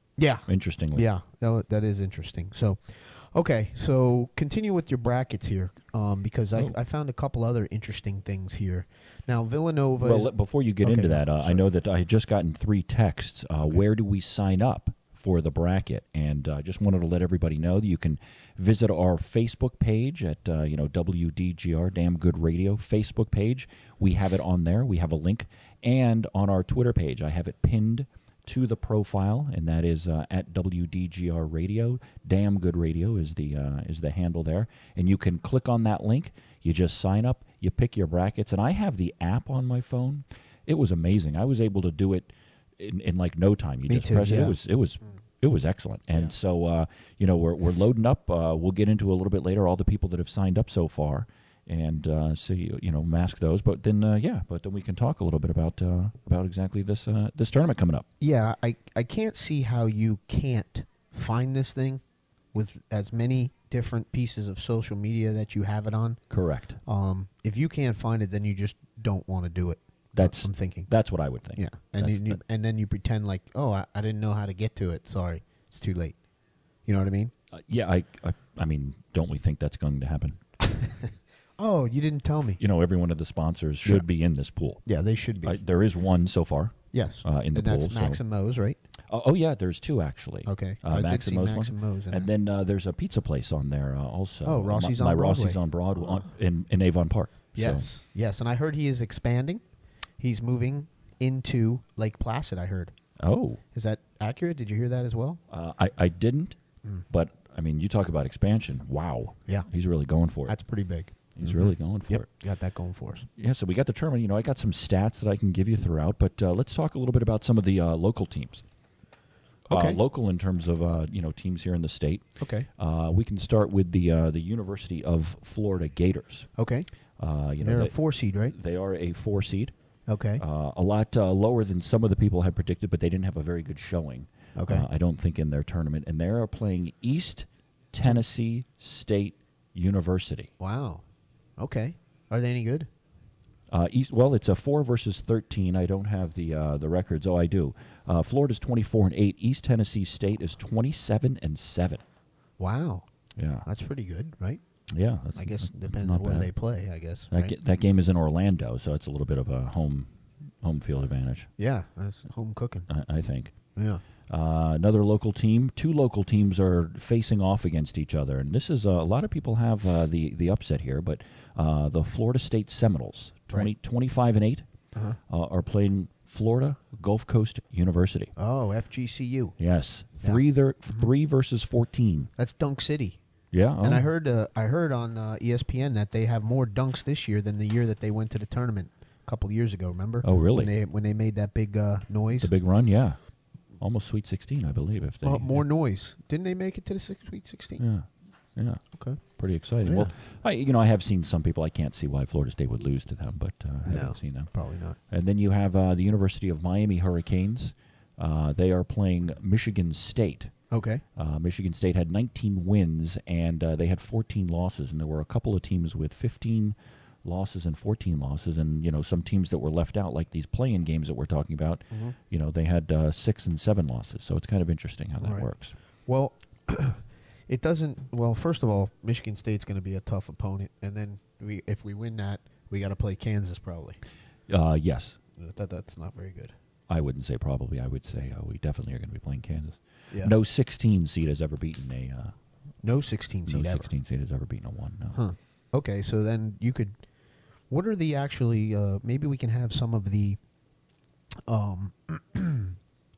Yeah, Interestingly. yeah, that, wa- that is interesting. So, okay, so continue with your brackets here, um, because I, Oh. I found a couple other interesting things here. Now Villanova. Well, is- let- before you get Okay, into no, that, uh, I sure. know that I had just gotten three texts. Uh, Where do we sign up for the bracket? And uh, I just wanted to let everybody know that you can visit our Facebook page at uh, you know WDGR Damn Good Radio Facebook page. We have it on there. We have a link, and on our Twitter page, I have it pinned to the profile, and that is uh, at WDGR Radio. Damn Good Radio is the uh, is the handle there, and you can click on that link. You just sign up, you pick your brackets, and I have the app on my phone. It was amazing. I was able to do it in, in like no time. You Me just too, press it. yeah. Hmm. It was it was it was excellent. And so uh, you know we're we're loading up. Uh, we'll get into a little bit later all the people that have signed up so far. And uh, so you, you know mask those, but then uh, yeah, but then we can talk a little bit about uh, about exactly this uh, this tournament coming up. Yeah, I I can't see how you can't find this thing with as many different pieces of social media that you have it on. Correct. Um, if you can't find it, then you just don't want to do it. That's I'm thinking. That's what I would think. yeah, and that's- you, you- and then you pretend like, oh, I, I didn't know how to get to it. Sorry, it's too late. You know what I mean? Uh, yeah, I, I, I mean, don't we think that's going to happen? Oh, you didn't tell me. You know, every one of the sponsors should be in this pool. Yeah, they should be. I, there is one so far. yes, uh, in the and that's pool, so- Max and Moe's, right? Oh, oh yeah, there's two actually. Okay. I uh, did Max see and Mo's. Max one. and Mo's in and there. then uh, there's a pizza place on there uh, also. Oh, Uh, Rossi's my, on my Rossi's Broadway. on Broadway on, in in Avon Park. So, Yes, yes, and I heard he is expanding. He's moving into Lake Placid. I heard. Oh, Is that accurate? Did you hear that as well? uh, I I didn't, but I mean, you talk about expansion. Wow. Mm. Yeah. He's really going for it. That's pretty big. Mm-hmm. He's really going for it. Got that going for us. Yeah, so we got the tournament. You know, I got some stats that I can give you throughout, but uh, let's talk a little bit about some of the uh, local teams. Okay. uh, local in terms of uh, you know teams here in the state. Okay. Uh, we can start with the uh, the University of Florida Gators. Okay. Uh, you know, They're a they- four seed, right? They are a four seed, Okay. uh, a lot uh, lower than some of the people had predicted, but they didn't have a very good showing. Okay. uh, I don't think in their tournament, and they are playing East Tennessee State University. wow. Okay. Are they any good? Uh, East, well, it's a four versus thirteen. I don't have the uh, the records. Oh, I do. Uh, Florida's twenty four and eight. East Tennessee State is twenty seven and seven. Wow. Yeah, That's pretty good, right? yeah. That's, I guess that's depends not on where bad. they play, I guess. That, right? ga- that game is in Orlando, so it's a little bit of a home home field advantage, yeah, that's home cooking. I, I think. Yeah. Uh, another local team. Two local teams are facing off against each other, and this is uh, a lot of people have uh, the the upset here, but uh, the Florida State Seminoles, 20, 25 and 8 Uh-huh. uh, are playing Florida Gulf Coast University. Oh, FGCU. Yes, Yeah. three there, three versus fourteen. That's Dunk City. Yeah, And I oh, heard uh, I heard on uh, ESPN that they have more dunks this year than the year that they went to the tournament a couple years ago. Remember? Oh, really? When they when they made that big uh, noise. the big run. Yeah, almost Sweet Sixteen, I believe. If they Well, more noise. Didn't they make it to the six, Sweet Sixteen? yeah, yeah. Okay. pretty exciting. Well, I, you know, I have seen some people. I can't see why Florida State would lose to them, but uh, I No. haven't seen them. Probably not. And then you have uh, the University of Miami Hurricanes. Uh, they are playing Michigan State. Okay. Uh, Michigan State had 19 wins and uh, they had 14 losses, and there were a couple of teams with 15 losses and 14 losses, and you know some teams that were left out, like these play-in games that we're talking about. Mm-hmm. You know they had uh, six and seven losses, so it's kind of interesting how that Right. works. Well, it doesn't. Well, first of all, Michigan State's going to be a tough opponent, and then we if we win that, we got to play Kansas probably. Uh, yes, That that's not very good. I wouldn't say probably. I would say uh, we definitely are going to be playing Kansas. Yeah. No 16 seed has ever beaten a uh, No sixteen no seed ever. 16 seed has ever beaten a one. No. Huh. Okay, so then you could. What are the actually? Uh, maybe we can have some of the um,